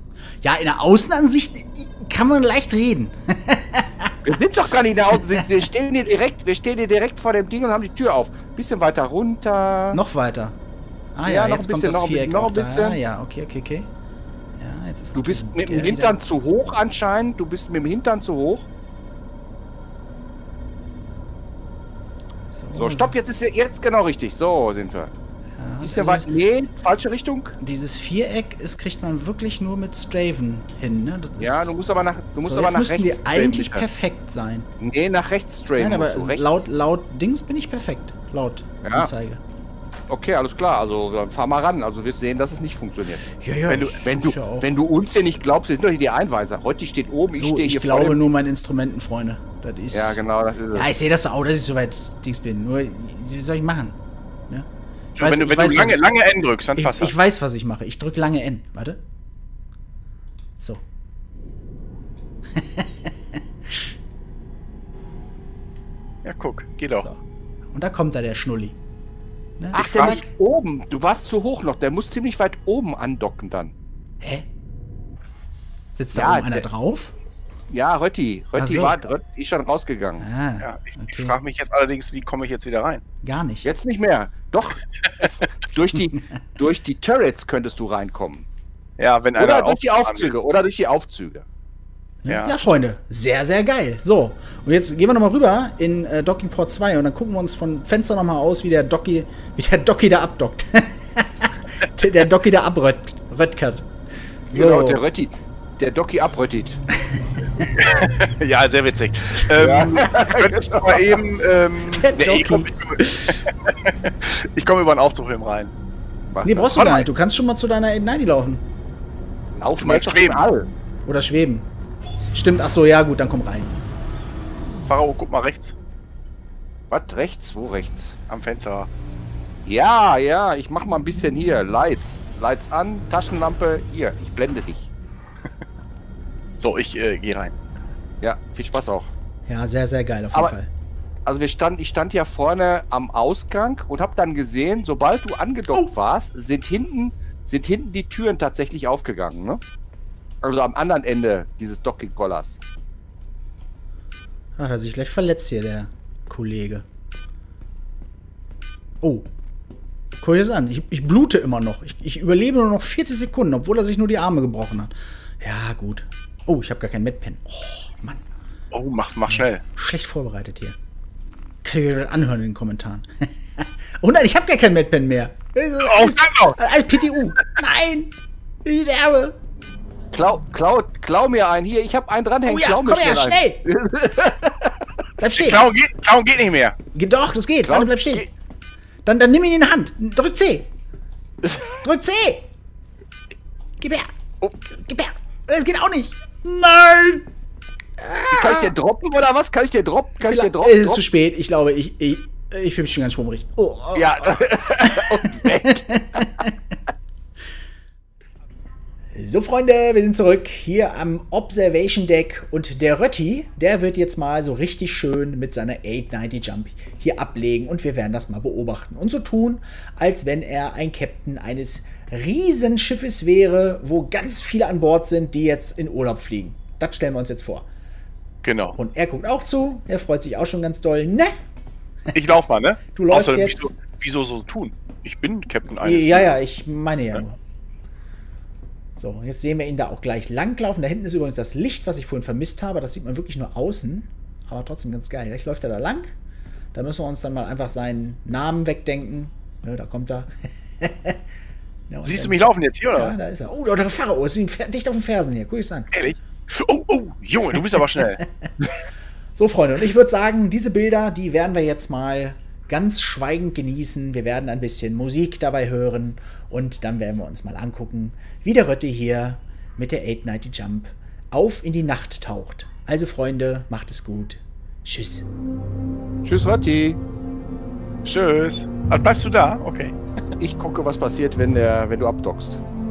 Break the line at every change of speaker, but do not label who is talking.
Ja, in der Außenansicht kann man leicht reden.
Wir sind doch gar nicht in der Außensicht, wir stehen hier direkt, wir stehen hier direkt vor dem Ding und haben die Tür auf. Bisschen weiter runter.
noch weiter. Ah
Ja,
ja,
noch
jetzt
ein bisschen,
das
noch ein bisschen, noch ein bisschen.
Ah, ja, okay, okay, okay. Ja, jetzt ist
Du bist mit dem Hintern
wieder-
zu hoch anscheinend. Du bist mit dem Hintern zu hoch. So, stopp, jetzt ist jetzt genau richtig. So sind wir.
Ja,
Ist ja weit.
dieses,
Nee, falsche Richtung.
dieses Viereck ist, kriegt man wirklich nur mit Straven hin, ne? Das
Ja, du musst aber nach, du musst
so,
aber
jetzt
nach rechts.
wir eigentlich
Straven,
perfekt sein.
Nee, nach rechts Straven
Nein, aber laut, laut Dings bin ich perfekt. Laut
Ja.
Anzeige.
Okay, alles klar. Also dann fahr mal ran. Also wirst sehen, dass es nicht funktioniert.
Ja, ja,
Wenn du,
das
wenn du, wenn du uns hier nicht glaubst, wir sind doch hier die Einweiser. Heute steht oben, ich stehe
ich
hier vor
glaube
dem-
nur meinen Instrumenten, Freunde. Das ist.
Ja, genau, das ist es.
Ja, ich sehe das doch auch, dass ich so weit Dings bin. Nur, wie soll ich machen? Ne? Ich
wenn du,
ich
wenn
weiß,
du lange,
was,
lange N drückst, dann
ich,
passt
ich
das.
weiß, was ich mache. Ich drücke lange N. Warte. So.
Ja, guck, geht doch.
so. Und da kommt da der Schnulli. Ne?
Ach,
Ich
der muss oben. Du warst zu hoch noch. Der muss ziemlich weit oben andocken dann.
Hä? Sitzt da
Ja,
oben einer drauf?
Ja, Rötti. Rötti
so.
war Rötti ist schon rausgegangen.
Ah,
Ja, ich, ich
okay.
frage mich jetzt allerdings, wie komme ich jetzt wieder rein?
Gar nicht.
Jetzt nicht mehr. Doch. Es, durch, die, durch die Turrets könntest du reinkommen.
Ja, wenn
Oder
einer
durch die Aufzüge. Oder durch die Aufzüge.
Ja.
Ja. Freunde, sehr, sehr geil. So, und jetzt gehen wir nochmal rüber in äh, Docking Port 2 und dann gucken wir uns von Fenster nochmal aus, wie der Docky, wie der Docky da abdockt. der, Docky da abröttert. So,
Genau, der Rötti. Der Doki abröttit.
Ja, sehr witzig. Ähm, könntest du mal eben. Ähm, nee, ich komme komm über den Aufzug eben rein.
Mach
nee, brauchst du gar
mal.
nicht. Du kannst schon mal zu deiner 890 laufen.
Laufen
mal schweben.
Oder schweben. Stimmt, ach so, ja gut, dann komm rein.
Pharao, guck mal rechts
Was? Rechts? Wo rechts?
am Fenster.
Ja, ja, ich mach mal ein bisschen hier. Lights. Lights an, Taschenlampe. Hier, ich blende dich.
So, ich äh, gehe rein.
Ja, viel Spaß auch.
Ja, sehr, sehr geil auf jeden
Aber-
Fall.
Also wir standen, ich stand ja vorne am Ausgang und habe dann gesehen, sobald du angedockt warst, sind hinten sind hinten die Türen tatsächlich aufgegangen, ne? Also am anderen Ende dieses Docking-Collars.
Ah, da sich gleich verletzt hier, der Kollege. Oh. Guck dir das an. Ich, ich blute immer noch. Ich, ich überlebe nur noch 40 Sekunden, obwohl er sich nur die Arme gebrochen hat. Ja, gut. Oh, ich habe gar kein Medpen. Oh, Mann.
Oh, mach, mach schnell.
Schlecht vorbereitet hier. Kann ich mir das anhören in den Kommentaren. oh nein, ich habe gar kein Medpen mehr.
Oh, sag doch!
Als PTU. Nein. Ich sterbe.
Klau, klau, klau mir einen. Hier, ich habe einen dranhängen.
Oh ja,
klau mir
komm her,
schnell.
Bleib stehen.
Klauen geht, Klauen geht nicht mehr.
Geht Doch, das geht.
Klar.
Warte, bleib stehen. Dann, dann nimm ihn in die Hand. Drück C. Drück C. Gib her.
Oh.
Gib her. Das geht auch nicht. Nein.
Kann ich dir droppen oder was? Kann ich dir droppen? Kann ich dir droppen?
Es ist zu spät. Ich glaube, ich, ich, ich fühle mich schon ganz schwummrig. Oh, oh.
Ja. Und weg.
So, Freunde, wir sind zurück hier am Observation Deck und der Rötti, der wird jetzt mal so richtig schön mit seiner 890 Jump hier ablegen und wir werden das mal beobachten und so tun, als wenn er ein Captain eines Riesenschiffes wäre, wo ganz viele an Bord sind, die jetzt in Urlaub fliegen. Das stellen wir uns jetzt vor.
Genau.
Und er guckt auch zu, er freut sich auch schon ganz doll. Ne?
Ich lauf mal, ne?
Du läufst
Außerdem,
jetzt-
Wieso, wieso so tun? Ich bin Captain eines.
Ja, ja, ich meine ja
Ja.
nur. So, und jetzt sehen wir ihn da auch gleich langlaufen. Da hinten ist übrigens das Licht, was ich vorhin vermisst habe. Das sieht man wirklich nur außen. Aber trotzdem ganz geil. Gleich läuft er da lang. Da müssen wir uns dann mal einfach seinen Namen wegdenken. Ne, da kommt er. Ja,
Siehst du
dann-
mich laufen jetzt hier, oder?
Ja, da ist er. Oh, der Pharao ist dicht auf den Fersen hier. Guck ich's an.
Ehrlich? Oh, oh, Junge, du bist aber schnell.
So, Freunde, und ich würde sagen, diese Bilder, die werden wir jetzt mal ganz schweigend genießen. Wir werden ein bisschen Musik dabei hören und dann werden wir uns mal angucken, wie der Rötti hier mit der 890 Jump auf in die Nacht taucht. Also, Freunde, macht es gut. Tschüss.
Tschüss, Rotti.
Tschüss. Ah, bleibst du da? Okay.
Ich gucke, was passiert, wenn, der, wenn du abdockst.